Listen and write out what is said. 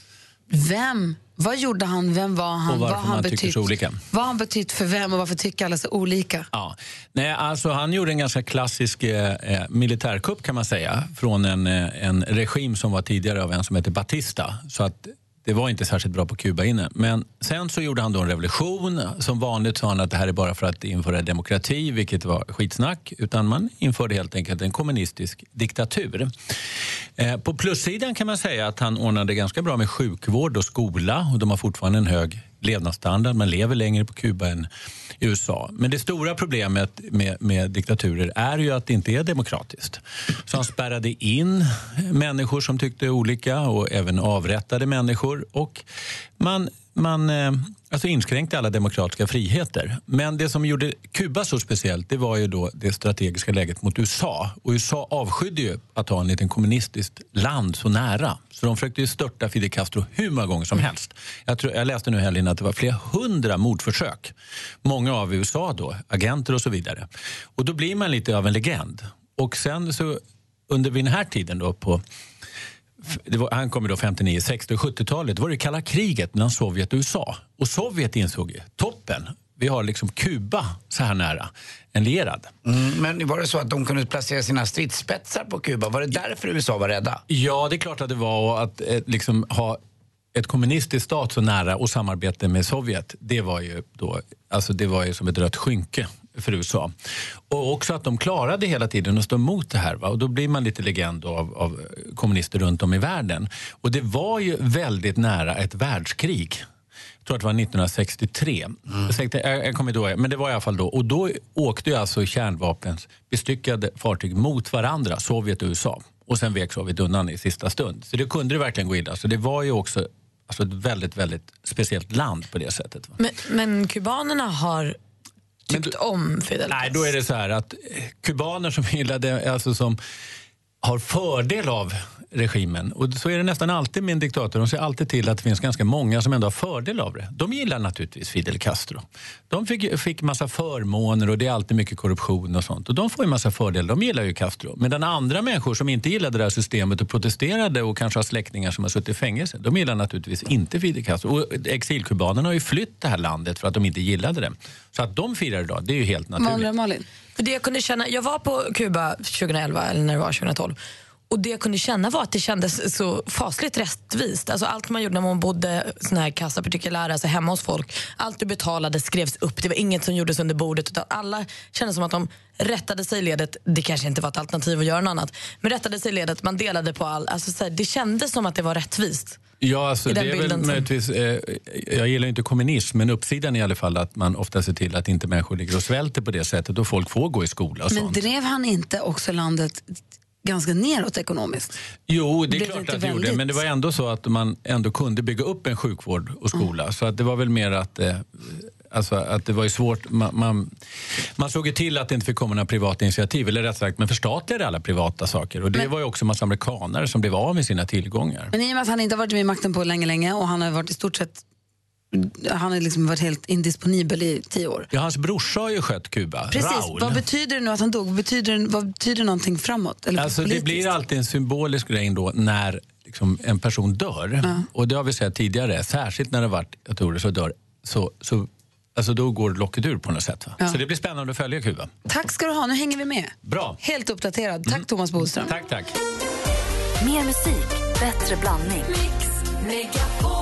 vem, vad gjorde han, vem var han, Och vad varför han man tycker betytt, så olika. vad han betytt för vem och varför tycker alla så olika? Ja. Nej, alltså han gjorde en ganska klassisk eh, eh, militärkupp kan man säga från en, eh, en regim som var tidigare av en som hette Batista. Så att det var inte särskilt bra på Kuba inne. Men sen så gjorde han då en revolution. Som vanligt sa han att det här är bara för att införa demokrati, vilket var skitsnack. Utan man införde helt enkelt en kommunistisk diktatur. Eh, På plussidan kan man säga att han ordnade ganska bra med sjukvård och skola och de har fortfarande en hög levnadsstandard. Man lever längre på Kuba än i USA. Men det stora problemet med, med diktaturer är ju att det inte är demokratiskt. Så han spärrade in människor som tyckte olika och även avrättade människor. Och man man eh, alltså inskränkte alla demokratiska friheter. Men det som gjorde Kuba så speciellt det var ju då det strategiska läget mot USA. Och USA avskydde ju att ha en liten kommunistiskt land så nära. Så de försökte ju störta Fidel Castro hur många gånger som helst. Jag, tror, jag läste nu i helgen att det var flera hundra mordförsök. Många av USA då, agenter och så vidare. Och då blir man lite av en legend. Och sen så under vid den här tiden då på det var, han kommer då 59, 60 och 70-talet. Det var det kalla kriget mellan Sovjet och USA. Och Sovjet insåg ju, toppen, vi har liksom Kuba så här nära, en lierad. Mm, men var det så att de kunde placera sina stridsspetsar på Kuba? Var det därför USA var rädda? Ja, det är klart att det var. Och att eh, liksom, ha ett kommunistiskt stat så nära och samarbete med Sovjet, det var ju, då, alltså, det var ju som ett rött skynke för USA. Och också att de klarade hela tiden att stå emot det här. Va? Och då blir man lite legend då av, av kommunister runt om i världen. Och det var ju väldigt nära ett världskrig. Jag tror att det var 1963. Jag, tänkte, jag, jag kommer inte ihåg, men det var i alla fall då. Och då åkte ju alltså kärnvapens bestyckade fartyg mot varandra, Sovjet och USA. Och sen vek Sovjet undan i sista stund. Så det kunde det verkligen gå illa. Så det var ju också alltså, ett väldigt, väldigt speciellt land på det sättet. Va? Men, men kubanerna har tyckt om Fidel Nej, då är det så här att eh, kubaner som gillade, alltså som har fördel av regimen. Och så är det nästan alltid med en diktator. De ser alltid till att det finns ganska många som ändå har fördel av det. De gillar naturligtvis Fidel Castro. De fick, fick massa förmåner och det är alltid mycket korruption och sånt. Och de får ju massa fördel. De gillar ju Castro. Medan andra människor som inte gillade det här systemet och protesterade och kanske har släktingar som har suttit i fängelse. De gillar naturligtvis inte Fidel Castro. Och exilkubanerna har ju flytt det här landet för att de inte gillade det. Så att de firar idag, det är ju helt naturligt. Malin? För det jag kunde känna, jag var på Kuba 2011 eller när det var 2012 och det jag kunde känna var att det kändes så fasligt rättvist. Alltså allt man gjorde när man bodde sån här kassa partikulära, alltså hemma hos folk. Allt du betalade skrevs upp. Det var inget som gjordes under bordet. Utan alla kändes som att de rättade sig i ledet. Det kanske inte var ett alternativ att göra något annat. Men rättade sig i ledet, man delade på all... Alltså så här, det kändes som att det var rättvist. Ja, alltså, I det den är väl bilden som- möjligtvis, eh, jag gillar ju inte kommunism, men uppsidan i alla fall att man ofta ser till att inte människor ligger och svälter på det sättet och folk får gå i skola och Men sånt. drev han inte också landet ganska neråt ekonomiskt? Jo, det Blev är det klart inte att det gjorde, väldigt- men det var ändå så att man ändå kunde bygga upp en sjukvård och Mm. skola. Så att det var väl mer att, eh, alltså, att det var ju svårt. Man, man, man såg ju till att det inte fick komma några privata initiativ, eller rätt sagt, man förstatligade alla privata saker. Och det var ju också en massa amerikanare som blev av med sina tillgångar. Men i och med att han inte har varit vid makten på länge, länge och han har varit i stort sett han har liksom varit helt indisponibel i tio år. Ja, hans brorsa har ju skött Kuba, Precis, Raoul. vad betyder det nu att han dog? Betyder, det- vad betyder någonting framåt? Eller Alltså, det politiskt? blir alltid en symbolisk grej då när liksom, en person dör. Och det har vi sett tidigare, särskilt när det varit datorer så dör, så, så, alltså, då går locket ur på något sätt. Va? Så det blir spännande att följa Kuba. Tack ska du ha, nu hänger vi med. Bra. Helt uppdaterad. Tack Thomas Bodström. Tack, tack. Mer musik, bättre blandning.